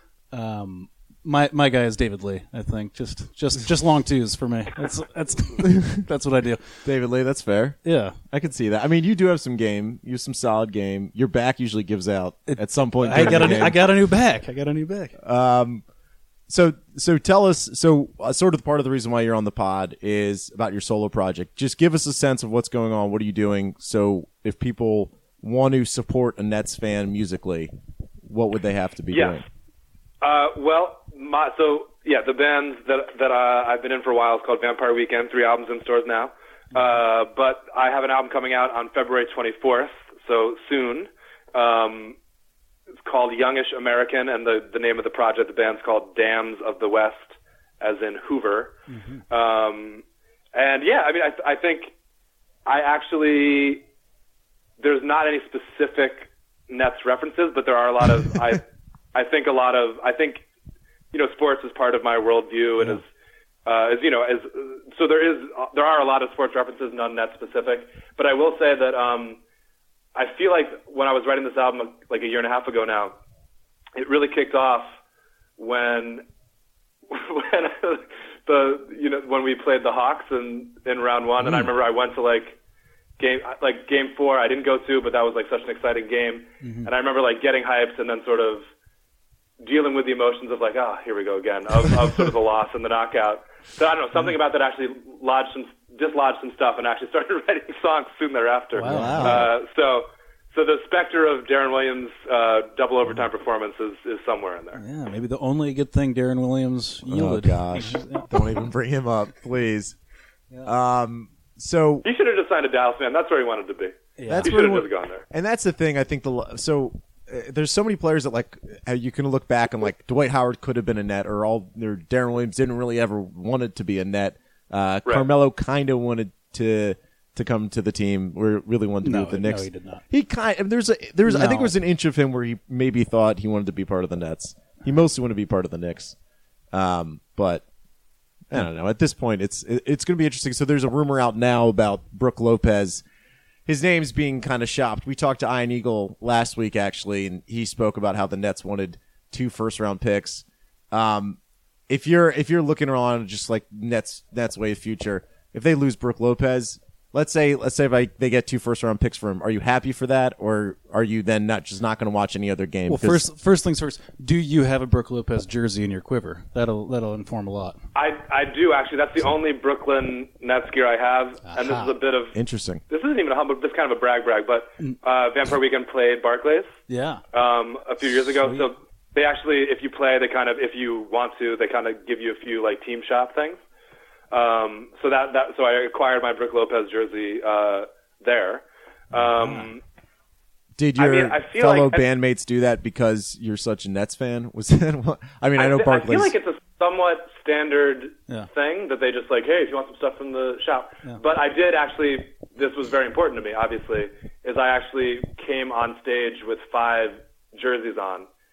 Um, my my guy is David Lee, I think. Just just just long twos for me. That's that's that's what I do. david lee that's fair Yeah. I can see that. I mean, you do have some game. You have some solid game. Your back usually gives out at some point. I during got the a new, game. I got a new back. I got a new back. so so tell us so uh, sort of part of the reason why you're on the pod is about your solo project just give us a sense of what's going on what are you doing so if people want to support a nets fan musically what would they have to be Yeah. doing Uh, well, my so yeah, the band that that uh, I've been in for a while is called Vampire Weekend. Three albums in stores now, uh, but I have an album coming out on February 24th, so soon. Um, it's called Youngish American, and the the name of the project, the band's called Dams of the West, as in Hoover. Mm-hmm. Um, and yeah, I mean, I I think I actually there's not any specific Nets references, but there are a lot of I I think a lot of I think you know sports is part of my worldview and is uh, is you know as so there is uh, there are a lot of sports references none Nets specific, but I will say that um, I feel like when I was writing this album like a year and a half ago now, it really kicked off when when the the you know when we played the Hawks in in round one, and I remember I went to like game like game four. I didn't go to, but that was like such an exciting game, and I remember like getting hyped and then sort of dealing with the emotions of like ah here we go again of, of sort of the loss and the knockout. So I don't know something about that actually lodged some dislodged some stuff and actually started writing songs soon thereafter. Wow. Uh, so. So the specter of Darren Williams' uh, double overtime performance is, is somewhere in there. Yeah, maybe the only good thing Darren Williams Oh yielded. gosh, don't even bring him up, please. Um, so He should have just signed a Dallas man. That's where he wanted to be. that's he what should it have wa- just gone there. And that's the thing. I think the lo- so uh, there's so many players that like uh, you can look back and like Dwight Howard could have been a net, or all or Darren Williams didn't really ever wanted to be a net. Uh, Carmelo kind of wanted to to come to the team. We really wanted to No, be with the no, Knicks. he did not. He kind there's a there's I think No. there was an inch of him where he maybe thought he wanted to be part of the Nets. He mostly wanted to be part of the Knicks, um, but. I don't know. At this point, it's it- it's going to be interesting. So there's a rumor out now about Brooke Lopez his name's being kind of shopped. We talked to Ian Eagle last week actually, and he spoke about how the Nets wanted two first round picks. Um, if you're if you're looking around just like Nets Nets way of future, if they lose Brooke Lopez, let's say let's say if I, they get two first round picks for him, are you happy for that, or are you then not just not going to watch any other game? Well, 'Cause- first, first things first. Do you have a Brooke Lopez jersey in your quiver? That'll that'll inform a lot. I, I do actually. That's the only Brooklyn Nets gear I have, and this is a bit of interesting. this isn't even a humble. This is kind of a brag brag, but uh, Vampire Weekend played Barclays Yeah. um, a few years ago. So they actually, if you play, they kind of if you want to, they kind of give you a few like team shop things. Um, so that that so I acquired my Brooke Lopez jersey uh, there. Um, Did your mean, I feel fellow like- bandmates do that because you're such a Nets fan? Was that? What, I Ah, mean, I, know fe- Barclays. I feel like it's a somewhat standard Yeah. thing that they just like, hey, if you want some stuff from the shop. Yeah. But I did actually. This was very important to me. Obviously, is I actually came on stage with five jerseys on